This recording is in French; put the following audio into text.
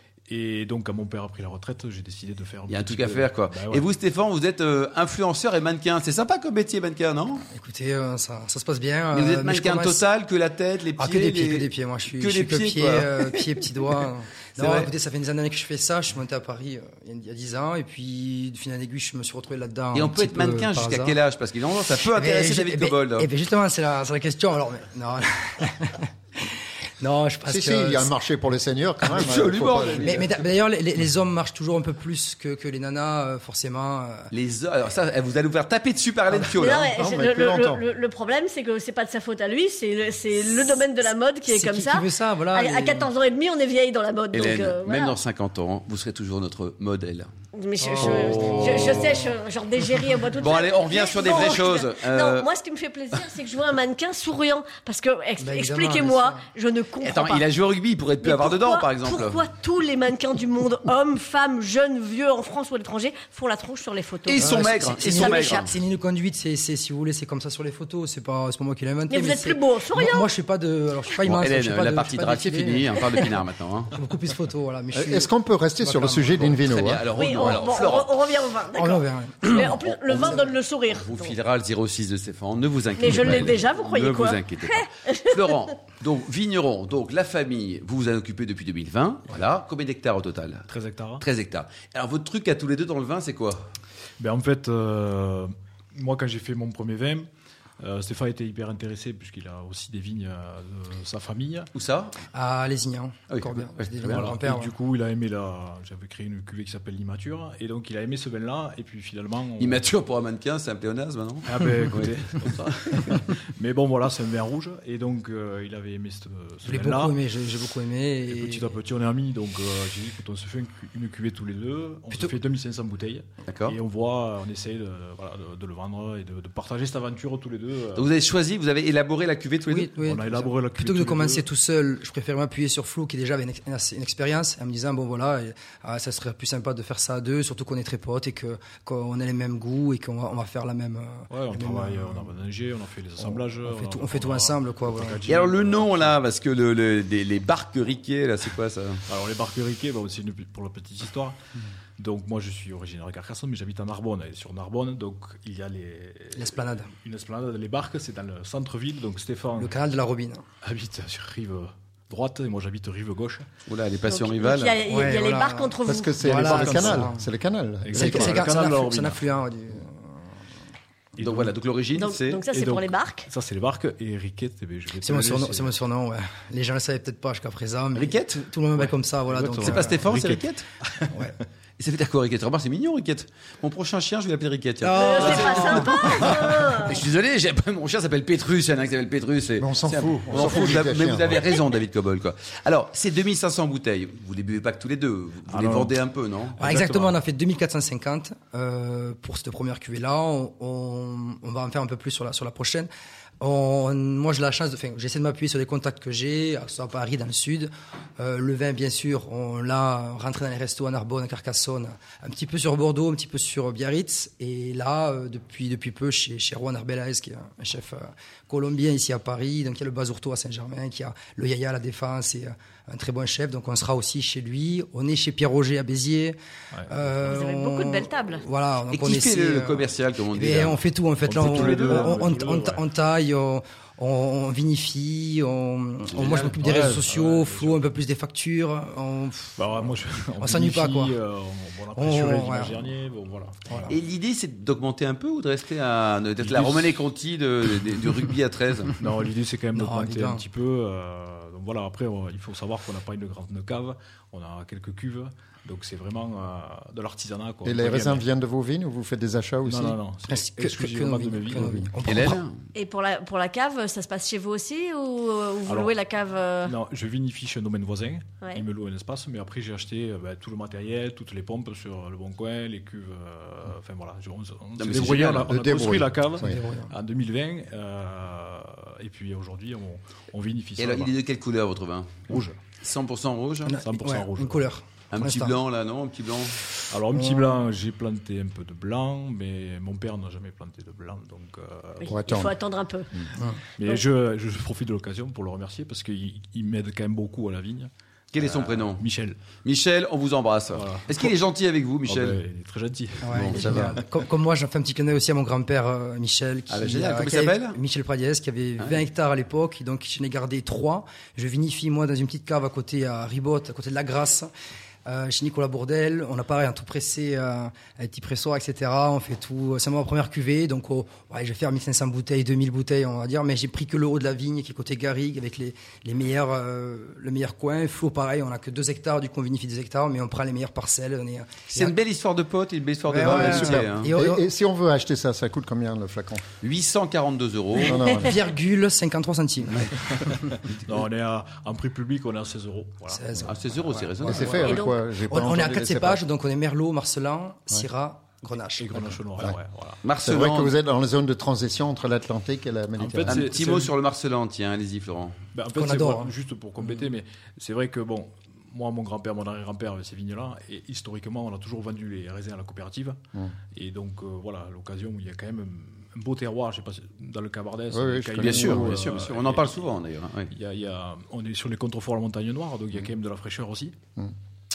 Et donc quand mon père a pris la retraite, j'ai décidé de faire. Il y a un truc petit à peu- faire quoi. Bah ouais. Et vous, Stéphane, vous êtes euh, influenceur et mannequin. C'est sympa comme métier mannequin, non Écoutez, euh, ça, ça se passe bien. Mais Vous euh, êtes je mannequin commence- total, que la tête, les pieds, Ah, que des pieds, les- que des pieds. Moi, je suis que que, des je suis que pieds, pieds, quoi. euh, pieds, petits doigts. C'est non, vrai. écoutez, ça fait des années que je fais ça. Je suis monté à Paris euh, il y a- il y a 10 ans. Et puis, de fil en aiguille, je me suis retrouvé là-dedans. Et on peut être mannequin jusqu'à quel âge Parce que normalement, ça Eh, peut intéresser David Cobold. Et bien, ben, eh justement, c'est la, c'est la question. Alors, mais- non. non, je pense Si, que. si, il y a un marché pour les seigneurs quand même. hein. Absolument, Faut pas- David. mais, mais d'a- d'ailleurs, les, les- les hommes marchent toujours un peu plus que, que les nanas, euh, forcément. euh. Les alors ça, elle vous allez vous faire taper dessus par Ah. Alain Pio. Mais là, non, hein. mais non, je- mais le, plus le- longtemps. le- le problème c'est que c'est pas de sa faute à lui, c'est le, c'est le domaine de la mode qui est, comme qui, ça. Qui veut ça, voilà. à, les- à 14 ans et demi, on est vieille dans la mode. Hélène, donc, euh, voilà. même dans 50 ans, vous serez toujours notre modèle. Mais je, je- je- je sais, je, genre dégérie moi toute Oh. Bon, seule. allez, on revient Mais sur des bon, vraies je- choses. Euh, Non, moi, ce qui me fait plaisir, c'est que je vois un mannequin souriant. Parce que, ex- Bah, évidemment, expliquez-moi, bien sûr. je ne comprends Attends, pas. il a joué au rugby, il pourrait plus Mais avoir pourquoi- dedans, par exemple. Pourquoi tous les mannequins du monde, hommes, femmes, jeunes, vieux, en France ou à l'étranger, font la tronche sur les photos Ils sont Ouais, maigres, c'est- ils c'est sont une- maigres. C'est une ligne de conduite, c'est, c'est- si vous voulez, c'est comme ça sur les photos. C'est pas, c'est pas moi qui l'ai inventé. Mais vous êtes c'est- plus beau, sans rien. Moi, moi, je suis pas de, alors je suis pas Bon, immense. je Hélène, suis pas la de- je partie suis pas draft, c'est défilé, hein. fini. On parle de Pinard maintenant. hein. mais Beaucoup plus de photos, voilà. Euh, Mais je suis- Est-ce qu'on peut rester sur le sujet d'Invino Très bien. hein Alors, Oui, on, revenons. Alors, bon, Florent, on- on revient au vin, On d'accord. l'en verra. Mais en plus, le vin donne le sourire. on vous Donc, filera le 06 de Stéphane. Ne vous inquiétez Mais je pas. l'ai Hélène. déjà, vous croyez ne quoi vous inquiétez pas. Florent, donc vigneron, donc la famille, vous vous en occupez depuis 2020. Voilà. Combien d'hectares au total 13 hectares. 13 hectares. Alors, votre truc à tous les deux dans le vin, c'est quoi Ben, en fait, euh, moi, quand j'ai fait mon premier vin, euh, Stéphane était hyper intéressé puisqu'il a aussi des vignes euh, de sa famille. Où ça À Lézignan, Ah oui, hein. encore bien. oui, J'ai oui, déjà Voilà. mon grand-père. Et du coup, il a aimé la. J'avais créé une cuvée qui s'appelle l'immature. Et donc, il a aimé ce vin-là. Et puis, finalement. on- Immature pour un mannequin, c'est un pléonasme, non Ah ben, écoutez. Oui, comme ça. Mais bon, voilà, c'est un vin rouge. Et donc, euh, il avait aimé ce, ce Je l'ai vin-là. beaucoup aimé, j'ai j'ai beaucoup aimé. Et Et petit à petit, on est amis. Donc, euh, j'ai dit, écoute, on se fait une, cu- une cuvée tous les deux. On Plutôt- se fait 2500 bouteilles. D'accord. Et on voit, on essaye de, voilà, de, de le vendre et de, de partager cette aventure tous les deux. deux. euh, Donc, vous avez choisi, vous avez élaboré la cuvée tous les Oui, deux oui. on a élaboré la Plutôt que cuve de tous les commencer deux. tout seul, je préfère m'appuyer sur Flo qui déjà avait une, ex- une- une expérience en me disant bon voilà, et, ah, ça serait plus sympa de faire ça à deux, surtout qu'on est très potes et que qu'on a les mêmes goûts et qu'on va, on va faire la même. euh, Ouais, la on même, travaille, euh, on a mangé, on a fait les assemblages. on fait tout- on fait tout ensemble, quoi, voilà. packaging. Et alors le nom là, parce que le, le- des- les barques riquées là, c'est quoi ça Alors les barqueriquets, bah, c'est une- pour la petite histoire. Mm. Donc moi je suis originaire de Carcassonne, mais j'habite à Narbonne. Et sur Narbonne, donc il y a les L'esplanade. Une esplanade, les barques, c'est dans le centre-ville. Donc Stéphane Le canal de la Robine. habite sur rive droite et moi j'habite rive gauche. Oula, les passions Donc, rivales. donc, Il y a, il y a Ouais, les voilà. barques entre vous. Parce que c'est Voilà, le comme canal. ça. C'est le canal. C'est Exactement, c'est- le c'est canal un de afflu- la c'est Robine. un affluent. hein, du- Donc voilà, donc l'origine donc, c'est. donc ça, et c'est pour donc- les barques. Ça c'est les barques et riquettes. eh bien, je vais te C'est mon le surnom, laisser. c'est mon surnom, ouais. Les gens le savaient peut-être pas jusqu'à présent. mais Riquette tout, tout le monde m'appelle comme ça, voilà. Exactement. donc, C'est euh, pas Stéphane, c'est Riquette. Riquette Ouais. Et ça veut dire quoi Riquette Remarque, c'est mignon Riquette. Mon prochain chien, je vais l'appeler Riquette. tiens. Ah, Euh, c'est pas sympa. Je suis désolé, j'ai- mon chien s'appelle Pétrus, il y en a un qui s'appelle Pétrus. et- Mais on s'en c'est un- fout, On s'en fout, du mais cachet, vous hein. avez raison David Cobol. Quoi. Alors, c'est 2500 bouteilles, vous les buvez pas que tous les deux, vous Ah les non. vendez un peu, non Ah, Exactement. exactement. on a fait 2450 euh, pour cette première cuvée-là. On, on- on va en faire un peu plus sur la, sur la prochaine. On- moi, j'ai la chance de. Enfin, j'essaie de m'appuyer sur les contacts que j'ai, que ce soit à Paris, dans le Sud. Euh, le vin, bien sûr, on l'a rentré dans les restos à Narbonne, à Carcassonne, un petit peu sur Bordeaux, un petit peu sur Biarritz. Et là, euh, depuis, depuis peu, chez, chez Juan Arbelaez, qui est un chef euh, colombien ici à Paris. Donc, il y a le Basurto à Saint-Germain, qui a le Yaya à la Défense et euh, un très bon chef. Donc, on sera aussi chez lui. On est chez Pierre Roger à Béziers. Euh, Vous avez on- beaucoup de belles tables. Voilà, Et donc on qui fait essaie, le euh, commercial, comme on eh dit bien, là on fait tout en fait. On Là, fait on, tous les deux, on- on fait on- tous les on- deux, ouais. on taille, on, on- on vinifie, on, on- moi je m'occupe des Ouais, réseaux sociaux, ouais, Flo un peu plus des factures. On, Bah, moi, je- On s'ennuie pas, quoi. euh, on, on a On- pressuré ouais. dimanche dernier. Bon, voilà. voilà. Et l'idée, c'est d'augmenter un peu ou de rester à de- d'être la L'idée, Romanée Conti de- de- du rugby à 13 Non, l'idée c'est quand même Non, d'augmenter évidemment. un petit peu. euh, donc voilà, après, on- il faut savoir qu'on n'a pas une grande cave, on a quelques cuves, donc c'est vraiment euh, de l'artisanat. quoi. Et Très les bien, raisins mais- viennent de vos vignes ou vous faites des achats aussi Non, non, non, Presque c'est que- que- exclusivement que de nos mes vignes, vignes. que nos vignes. On prend- on prend- Hélène Et pour la, pour la cave, ça se passe chez vous aussi ou, euh, ou vous Alors- louez la cave Ah. euh, Non, je vinifie chez un domaine voisin, Ouais. il me loue un espace, mais après j'ai acheté euh, ben, tout le matériel, toutes les pompes sur le bon coin, les cuves, euh, enfin voilà, je- on, on s'est mais c'est débrouillé, génial, on le a, on a construit débrouille. la cave Oui. en 2020, euh, et puis aujourd'hui on, on vinifie Et ça. alors, là-bas. il est de quelle couleur, votre vin Rouge. 100% rouge on a- 100% ouais, rouge. Une couleur. Un pour petit l'instant. blanc, là, non Un petit blanc Alors, un petit blanc, j'ai planté un peu de blanc, mais mon père n'a jamais planté de blanc. Donc, euh, Oui, Pour Il faut attendre. attendre un peu. Hmm. Mais je, je profite de l'occasion pour le remercier parce qu'il il m'aide quand même beaucoup à la vigne. Quel est son prénom Michel. Michel, on vous embrasse. Euh, Voilà. Est-ce qu'il est gentil avec vous, Michel Oh, ben, il est très gentil. Ouais, Bon, il est ça génial. Comme, comme moi, j'en fais un petit clin d'œil aussi à mon grand-père euh, Michel. Qui, Ah, bah, génial. euh, Comment qui il avait- s'appelle Ah, Michel Pradiès, qui avait 20 hectares à l'époque, donc j'en ai gardé 3. Je vinifie, moi, dans une petite cave à côté à Ribotte, à côté de la Grasse. euh, chez Nicolas Bourdel, on a pareil, un tout pressé, euh, un petit pressoir, etc. On fait tout. euh, C'est ma première cuvée, donc oh, ouais, je vais faire 1500 bouteilles, 2000 bouteilles, on va dire. Mais j'ai pris que le haut de la vigne, qui est côté Garrigue, avec les, les meilleurs, euh, le meilleur coin. Flo, pareil, on a que 2 hectares, du coup on vinifie 2 hectares, mais on prend les meilleures parcelles. On est, euh, C'est une belle histoire de pote et une belle histoire de Ouais, vin ouais, d'amitié, super. hein. Et on- Et, et si on veut acheter ça, ça coûte combien le flacon 842 euros. Non, non, non. virgule 53 centimes. Non, on est à, en prix public, on est à 16 euros. Voilà. 16. Ah, 16 euros, c'est Et raisonnable. c'est fait Et avec donc, quoi J'ai pas On, on est à entendu quatre les cépages, donc on est Merlot, Marcelin, Syrah, Grenache. Et Grenache noir. Ouais. voilà. C'est vrai Marcelan, que vous êtes dans la zone de transition entre l'Atlantique et la En un fait, Méditerranée. c'est- petit c'est- mot sur le Marcelan, tiens, allez-y, Florent. Ben, en fait, Qu'on c'est adore, vrai- hein. juste pour compléter, mais c'est vrai que bon, moi, mon grand-père, mon arrière-grand-père avait ces vignes-là, et historiquement, on a toujours vendu les raisins à la coopérative. Mm. Et donc, euh, voilà, l'occasion où il y a quand même un beau terroir, je sais pas, si- dans le Cabardès. Oui, le oui, je Caillou, connais. Bien sûr, euh, bien sûr, bien sûr. On en et- parle souvent, d'ailleurs. hein, ouais. Il y a- il y a- on est sur les contreforts de la montagne noire, Mm. donc il y a quand même de la fraîcheur aussi.